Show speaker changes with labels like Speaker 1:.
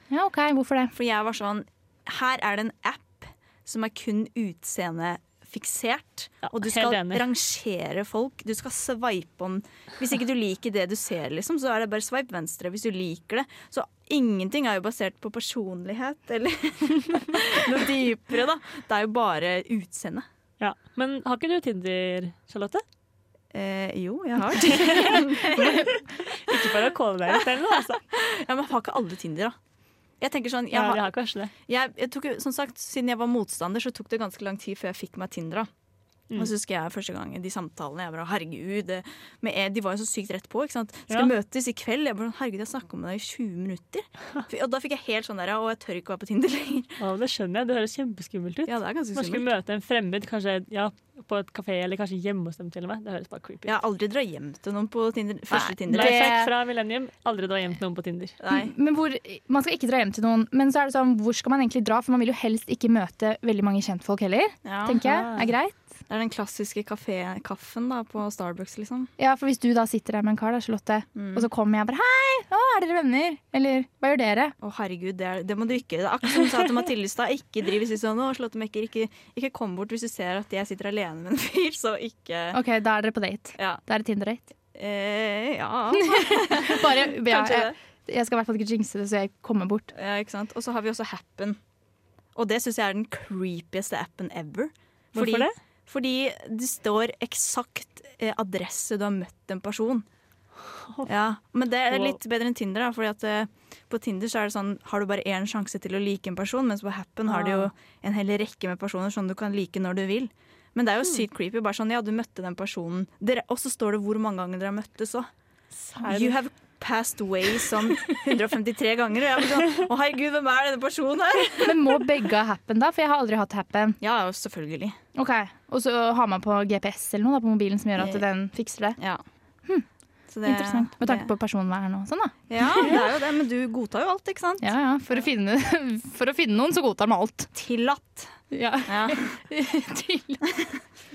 Speaker 1: Ja, OK, hvorfor det?
Speaker 2: For jeg var sånn Her er det en app som er kun utseendefiksert.
Speaker 3: Ja,
Speaker 2: og du
Speaker 3: helt
Speaker 2: skal
Speaker 3: enig.
Speaker 2: rangere folk. Du skal sveipe om Hvis ikke du liker det du ser, liksom, så er det bare sveip venstre hvis du liker det. Så ingenting er jo basert på personlighet eller noe dypere, da. Det er jo bare utseende.
Speaker 3: Ja. Men har ikke du Tinder, Charlotte?
Speaker 2: Eh, jo, jeg har det.
Speaker 3: Ikke for å kåle deg ut eller noe, altså.
Speaker 2: Ja, men har ikke alle Tinder, da? Jeg tenker sånn, jeg
Speaker 3: Ja,
Speaker 2: har,
Speaker 3: vi har kanskje det.
Speaker 2: jeg, jeg tok, jo- som sagt, siden jeg var motstander, så tok det ganske lang tid før jeg fikk meg Tinder. da. Og så husker jeg første gang de samtalene. jeg bare, herregud, det- men jeg, De var jo så sykt rett på. ikke sant? Skal
Speaker 3: Ja.
Speaker 2: møtes i kveld. Jeg bare, herregud, jeg snakka med deg i 20 minutter. F- Og da fikk jeg helt sånn der, å, jeg tør ikke å være på Tinder lenger.
Speaker 3: Å, det skjønner jeg. Det høres kjempeskummelt ut.
Speaker 2: Ja, det er ganske
Speaker 3: Man skulle
Speaker 2: skummelt.
Speaker 3: møte en fremmed, kanskje ja, på et kafé, eller kanskje hjemme hos dem til og med. Det høres bare creepy ut.
Speaker 2: Jeg har aldri dratt hjem til noen på Tinder, første Tinder.
Speaker 3: Life
Speaker 1: det-
Speaker 3: hack fra Millennium. Aldri dra hjem til noen på Tinder.
Speaker 2: Nei.
Speaker 1: Men hvor, Man skal ikke dra hjem til noen, men så er det sånn, hvor skal man egentlig dra? For man vil jo helst ikke møte veldig mange kjentfolk heller,
Speaker 2: Ja.
Speaker 1: tenker jeg.
Speaker 3: Aha.
Speaker 1: Er greit?
Speaker 2: Det er den klassiske kafé- kaffen da, på Starbucks, liksom.
Speaker 1: Ja, for hvis du da sitter der med en kar, da, Charlotte,
Speaker 2: Mm.
Speaker 1: og så kommer jeg og bare Hei, å, er dere venner? Eller hva gjør dere?
Speaker 2: Å, herregud, det, er, det må du ikke. Det er akkurat som hun sa til Mathilde i stad. Ikke driv og si sånn 'Å, Slåttemekker, ikke, ikke kom bort hvis du ser at jeg sitter alene med en fyr', så ikke
Speaker 1: OK, da er dere på date.
Speaker 2: Ja.
Speaker 1: Da er det Tinder-date.
Speaker 2: Eh, ja.
Speaker 1: Bare, ja,
Speaker 2: Kanskje
Speaker 1: jeg, jeg skal i hvert fall ikke jinxe det, så jeg kommer bort.
Speaker 2: ja, ikke sant. Og så har vi også Happen. Og det syns jeg er den creepieste appen ever.
Speaker 3: Hvorfor
Speaker 2: Fordi-
Speaker 3: det?
Speaker 2: Fordi det står eksakt eh, adresse du har møtt en person. Ja, Men det er
Speaker 3: Wow.
Speaker 2: litt bedre enn Tinder. da Fordi at eh, På Tinder så er det sånn har du bare én sjanse til å like en person, mens på Happen har du jo
Speaker 3: Ah.
Speaker 2: en hel rekke med personer som du kan like når du vil. Men det er jo
Speaker 1: Mm.
Speaker 2: sykt creepy. Bare sånn, ja, du møtte den personen, dere, og så står det hvor mange ganger dere har møttes òg. You have passed away som 153 ganger. Og jeg blir sånn, å herregud, hvem er denne personen her?
Speaker 1: Men må begge ha happen, da? For jeg har aldri hatt happen.
Speaker 2: Ja, selvfølgelig.
Speaker 1: Ok, Og så har man på GPS eller noe da, på mobilen som gjør at den fikser det.
Speaker 2: Ja. Hm. Så det-
Speaker 1: Interessant. Med tanke
Speaker 2: det-
Speaker 1: på personvern og sånn, da.
Speaker 2: Ja, det er jo det, men du godtar jo alt, ikke sant?
Speaker 1: Ja, ja. For å finne, for å finne noen, så godtar man alt.
Speaker 2: Tillatt.
Speaker 1: Ja.
Speaker 2: Ja.
Speaker 1: Til.